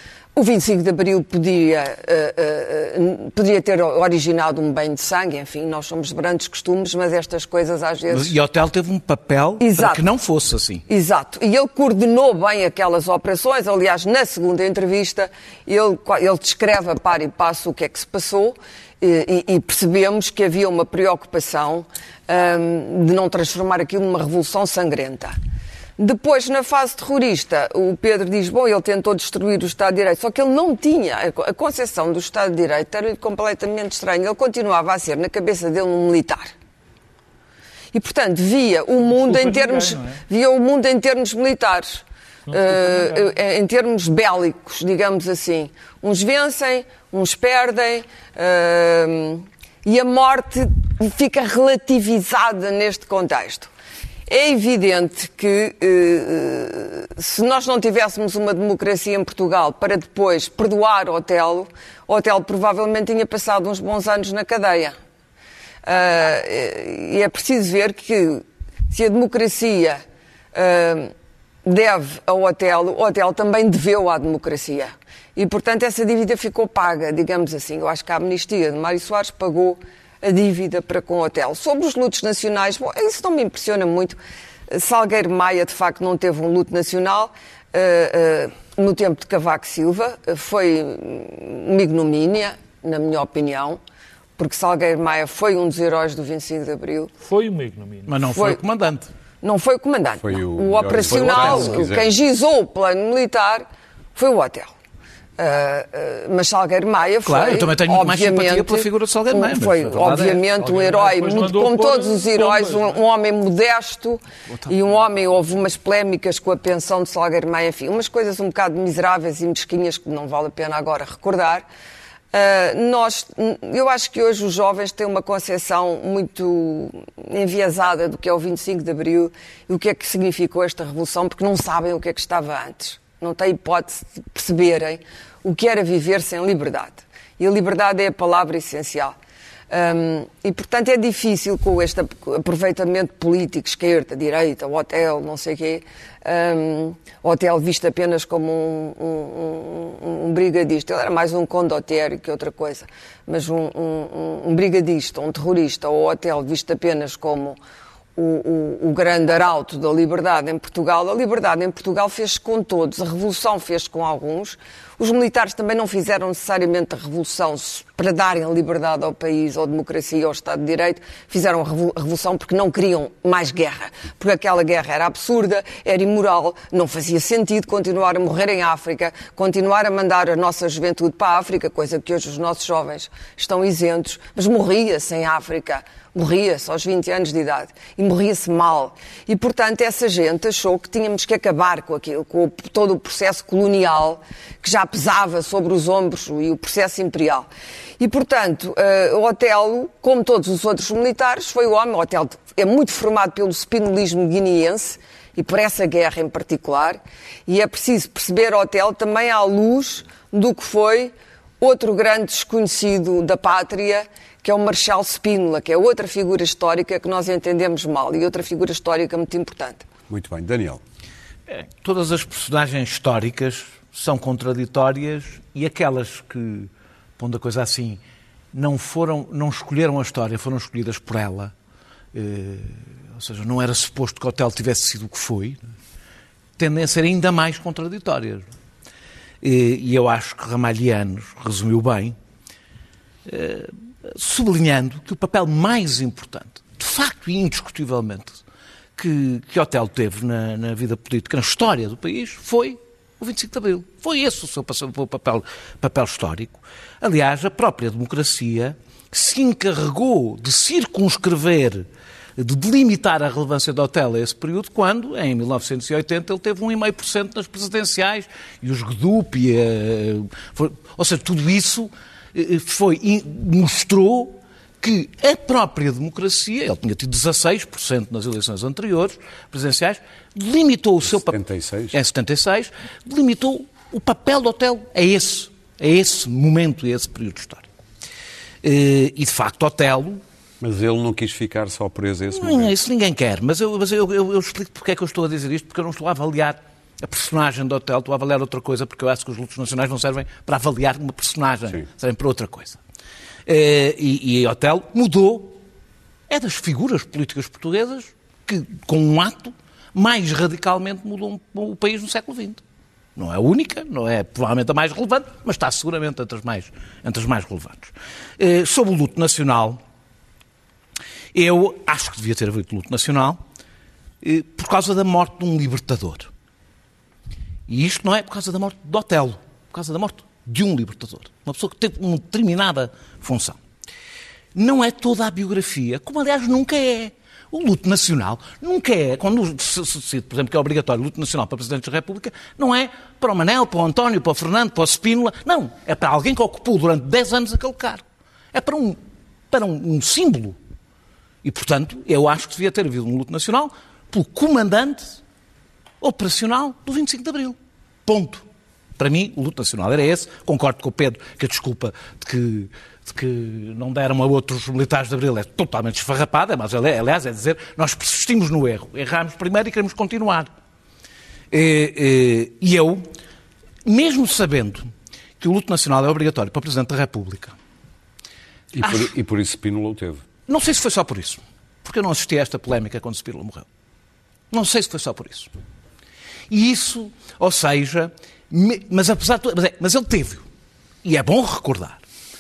O 25 de Abril podia, uh, uh, podia ter originado um banho de sangue, enfim, nós somos de grandes costumes, mas estas coisas às vezes. E o hotel teve um papel Exato. para que não fosse assim. Exato. E ele coordenou bem aquelas operações. Aliás, na segunda entrevista, ele, ele descreve a par e passo o que é que se passou e, e percebemos que havia uma preocupação um, de não transformar aquilo numa revolução sangrenta. Depois, na fase terrorista, o Pedro diz, bom, ele tentou destruir o Estado de Direito, só que ele não tinha, a concepção do Estado de Direito era completamente estranha. Ele continuava a ser, na cabeça dele, um militar. E, portanto, via o mundo em termos, ninguém, é? via o mundo em termos militares. Uh, em termos bélicos, digamos assim. Uns vencem, uns perdem, uh, e a morte fica relativizada neste contexto. É evidente que eh, se nós não tivéssemos uma democracia em Portugal para depois perdoar Otelo, Otelo provavelmente tinha passado uns bons anos na cadeia. Uh, e é preciso ver que se a democracia deve ao Otelo, o Otelo também deveu à democracia. E, portanto, essa dívida ficou paga, digamos assim. Eu acho que a amnistia de Mário Soares pagou a dívida para com o hotel. Sobre os lutos nacionais, bom, isso não me impressiona muito. Salgueiro Maia, de facto, não teve um luto nacional. Uh, uh, no tempo de Cavaco Silva, foi uma ignomínia, na minha opinião, porque Salgueiro Maia foi um dos heróis do 25 de Abril. Foi uma ignomínia. Mas não foi, foi o comandante. Não foi o comandante. Foi o, o operacional, o hotel, quem gizou o plano militar, foi o hotel. Uh, uh, mas Salgueiro Maia foi. Claro, eu também tenho muito mais simpatia pela figura de Salgueiro Maia. Foi, é obviamente, um herói, muito, como todos os heróis, um, um, homem modesto e um homem. Houve umas polémicas com a pensão de Salgueiro Maia, enfim, umas coisas um bocado miseráveis e mesquinhas que não vale a pena agora recordar. Uh, nós, eu acho que hoje os jovens têm uma concepção muito enviesada do que é o 25 de Abril e o que é que significou esta revolução, porque não sabem o que é que estava antes não têm hipótese de perceberem o que era viver sem liberdade. E a liberdade é a palavra essencial. Um, e, portanto, é difícil com este aproveitamento político, esquerda, direita, hotel, não sei o quê, um, hotel visto apenas como um, um, um, brigadista. Ele era mais um condotério que outra coisa, mas um, brigadista, um terrorista, ou hotel visto apenas como o, o, o, grande arauto da liberdade em Portugal. A liberdade em Portugal fez com todos, a revolução fez com alguns. Os militares também não fizeram necessariamente a revolução para darem liberdade ao país, ou democracia, ou Estado de Direito. Fizeram a revolução porque não queriam mais guerra. Porque aquela guerra era absurda, era imoral, não fazia sentido continuar a morrer em África, continuar a mandar a nossa juventude para a África, coisa que hoje os nossos jovens estão isentos, mas morria-se em África morria-se aos 20 anos de idade e morria-se mal. E, portanto, essa gente achou que tínhamos que acabar com aquilo, com todo o processo colonial que já pesava sobre os ombros e o processo imperial. E, portanto, uh, o Otelo, como todos os outros militares, foi o homem. O Otelo é muito formado pelo spinolismo guineense e por essa guerra em particular. E é preciso perceber o Otelo também à luz do que foi outro grande desconhecido da pátria que é o Marshal Spínola, que é outra figura histórica que nós entendemos mal e outra figura histórica muito importante. Muito bem. Daniel. É, todas as personagens históricas são contraditórias e aquelas que, pondo a coisa assim, não foram, não escolheram a história, foram escolhidas por ela. Eh, ou seja, não era suposto que o hotel tivesse sido o que foi, tendem a ser ainda mais contraditórias. E, e eu acho que Ramalhianos resumiu bem. Eh, sublinhando que o papel mais importante, de facto e indiscutivelmente, que, que Otelo teve na, na, vida política, na história do país, foi o 25 de Abril. Foi esse o seu papel, papel histórico. Aliás, a própria democracia se encarregou de circunscrever, de delimitar a relevância do Otelo a esse período, quando, em 1980, ele teve 1,5% nas presidenciais, e os GDUP, e, uh, ou seja, tudo isso eh, foi, mostrou que a própria democracia, ele tinha tido 16% nas eleições anteriores, presidenciais, limitou o seu papel. 76. É 76, limitou o papel do hotel a esse, a esse momento, a esse período histórico. Eh, e de facto, Otelo. Mas ele não quis ficar só preso a esse momento. Isso ninguém quer, mas eu, mas eu, eu, eu explico porque é que eu estou a dizer isto, porque eu não estou a avaliar a personagem do hotel, estou a avaliar outra coisa, porque eu acho que os lutos nacionais não servem para avaliar uma personagem, Sim. servem para outra coisa. Eh, e, e hotel mudou, é das figuras políticas portuguesas que, com um ato, mais radicalmente mudou o país no século XX. Não é a única, não é provavelmente a mais relevante, mas está seguramente entre as mais, entre as mais relevantes. Eh, sobre o luto nacional, eu acho que devia ter havido luto nacional eh, por causa da morte de um libertador. E isto não é por causa da morte de Otelo, por causa da morte de um libertador. Uma pessoa que teve uma determinada função. Não é toda a biografia, como aliás nunca é. O luto nacional nunca é, quando se decide, por exemplo, que é obrigatório o luto nacional para Presidente da República, não é para o Manel, para o António, para o Fernando, para o Spínola, não. É para alguém que ocupou durante 10 anos aquele cargo. É para um, para um, um símbolo. E, portanto, eu acho que devia ter havido um luto nacional pelo comandante operacional do 25 de Abril. Ponto. Para mim, o luto nacional era esse. Concordo com o Pedro que a desculpa de que, de que não deram a outros militares de Abril é totalmente esfarrapada, mas aliás é dizer, nós persistimos no erro. Erramos primeiro e queremos continuar. E, e, e eu, mesmo sabendo que o luto nacional é obrigatório para o Presidente da República. E por, acho... e por isso Spínola o teve? Não sei se foi só por isso. Porque eu não assisti a esta polémica quando Spínola morreu. Não sei se foi só por isso. E isso, ou seja, mas apesar de mas, é, mas ele teve, e é bom recordar,